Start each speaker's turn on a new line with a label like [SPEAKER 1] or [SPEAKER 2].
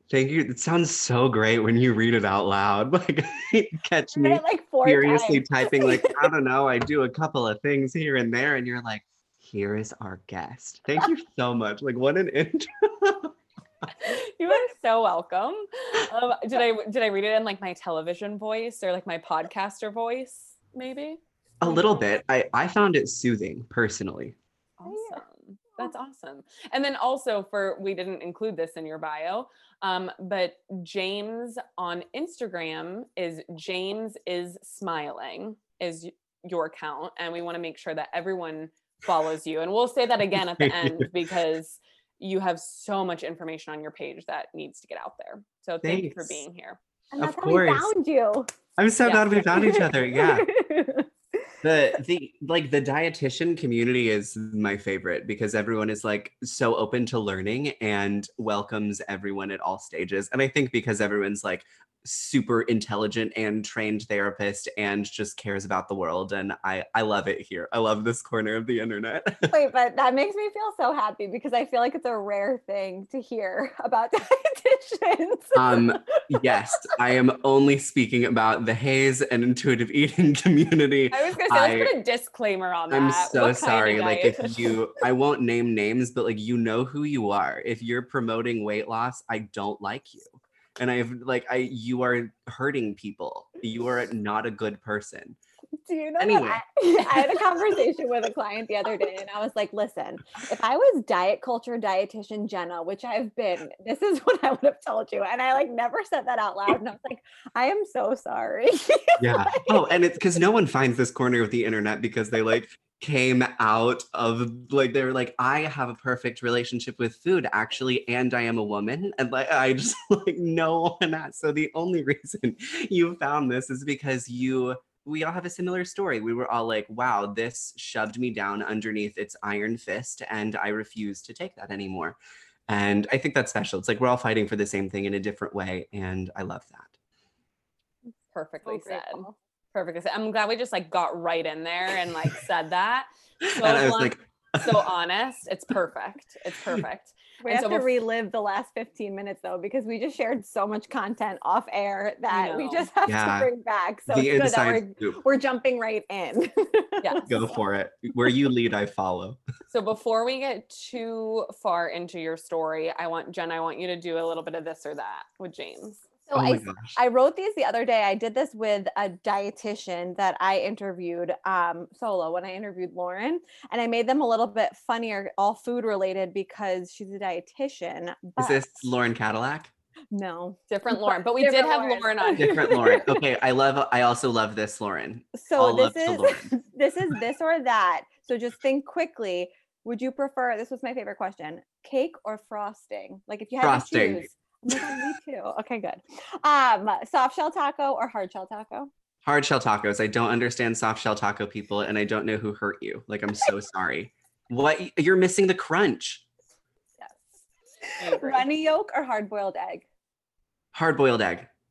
[SPEAKER 1] Thank you. It sounds so great when you read it out loud. Like catch me
[SPEAKER 2] it like
[SPEAKER 1] furiously
[SPEAKER 2] times.
[SPEAKER 1] typing like I don't know, I do a couple of things here and there and you're like here is our guest. Thank you so much. Like what an intro.
[SPEAKER 3] you are so welcome. Um, did I did I read it in like my television voice or like my podcaster voice? Maybe.
[SPEAKER 1] a little bit. I I found it soothing personally.
[SPEAKER 3] Awesome. That's awesome. And then also for we didn't include this in your bio, um, but James on Instagram is James is smiling is your account, and we want to make sure that everyone follows you. And we'll say that again at the end because you have so much information on your page that needs to get out there. So thank you for being here.
[SPEAKER 2] And
[SPEAKER 1] Of
[SPEAKER 2] that's how we found you.
[SPEAKER 1] I'm so
[SPEAKER 3] Yeah.
[SPEAKER 1] glad we found each other. Yeah. the the like the dietitian community is my favorite because everyone is like so open to learning and welcomes everyone at all stages and i think because everyone's like super intelligent and trained therapist and just cares about the world and i i love it here i love this corner of the internet
[SPEAKER 2] Wait, but that makes me feel so happy because I feel like it's a rare thing to hear about dietitians.
[SPEAKER 1] um yes i am only speaking about the HAES and intuitive eating community
[SPEAKER 3] I was gonna say,
[SPEAKER 1] I-
[SPEAKER 3] let's put a disclaimer on that.
[SPEAKER 1] I'm so
[SPEAKER 3] of
[SPEAKER 1] sorry. Like if you I won't name names, but like you know who you are. If you're promoting weight loss, I don't like you. And I've like I you are hurting people. You are not a good person.
[SPEAKER 2] Do you know
[SPEAKER 1] Anyway.
[SPEAKER 2] that I, I had a conversation with a client the other day and I was like, listen, if I was diet culture dietitian Jenna, which I've been, this is what I would have told you. And I like never said that out loud. And I was like, I am so sorry.
[SPEAKER 1] Yeah. Oh, and it's because no one finds this corner of the internet because they like came out of like they're like I have a perfect relationship with food actually and I am a woman and like I just like no one has so the only reason you found this is because you we all have a similar story. We were all like wow this shoved me down underneath its iron fist and I refuse to take that anymore. And I think that's special. It's like we're all fighting for the same thing in a different way and I love that.
[SPEAKER 3] Perfectly
[SPEAKER 2] So
[SPEAKER 3] said.
[SPEAKER 2] Grateful.
[SPEAKER 3] Perfectly said. I'm glad we just like got right in there and like said that. So
[SPEAKER 1] and I was like
[SPEAKER 3] so honest. It's perfect. It's perfect.
[SPEAKER 2] We
[SPEAKER 3] And
[SPEAKER 2] have
[SPEAKER 3] so
[SPEAKER 2] to
[SPEAKER 3] bef-
[SPEAKER 2] relive the last 15 minutes though, because we just shared so much content off air that we just have
[SPEAKER 1] Yeah.
[SPEAKER 2] to bring back. So
[SPEAKER 1] the
[SPEAKER 2] it's good that we're, we're jumping right in.
[SPEAKER 3] Yeah.
[SPEAKER 1] go for it where you lead i follow
[SPEAKER 3] So before we get too far into your story, I want Jen, I want you to do a little bit of this or that with James.
[SPEAKER 2] So
[SPEAKER 1] oh
[SPEAKER 2] I
[SPEAKER 1] gosh
[SPEAKER 2] I wrote these the other day. I did this with a dietitian that I interviewed um, solo when I interviewed Lauren, and I made them a little bit funnier, all food related because she's a dietitian.
[SPEAKER 1] is this lauren cadillac
[SPEAKER 2] no.
[SPEAKER 3] Different Lauren, but we did have
[SPEAKER 2] Lauren.
[SPEAKER 3] Lauren on.
[SPEAKER 1] different lauren okay i love i also love this lauren
[SPEAKER 2] So
[SPEAKER 1] All
[SPEAKER 2] this
[SPEAKER 1] love
[SPEAKER 2] is
[SPEAKER 1] Lauren.
[SPEAKER 2] this is this or that. So just think quickly. Would you prefer? This was my favorite question: cake or frosting? Like if you had
[SPEAKER 1] Frosting.
[SPEAKER 2] to choose. Oh my god, me too. Okay, good. Um, soft shell taco or hard shell taco?
[SPEAKER 1] hard shell tacos i don't understand soft shell taco people and i don't know who hurt you like i'm so sorry what you're missing the crunch
[SPEAKER 2] Yes. Runny yolk or hard boiled egg?
[SPEAKER 1] hard boiled egg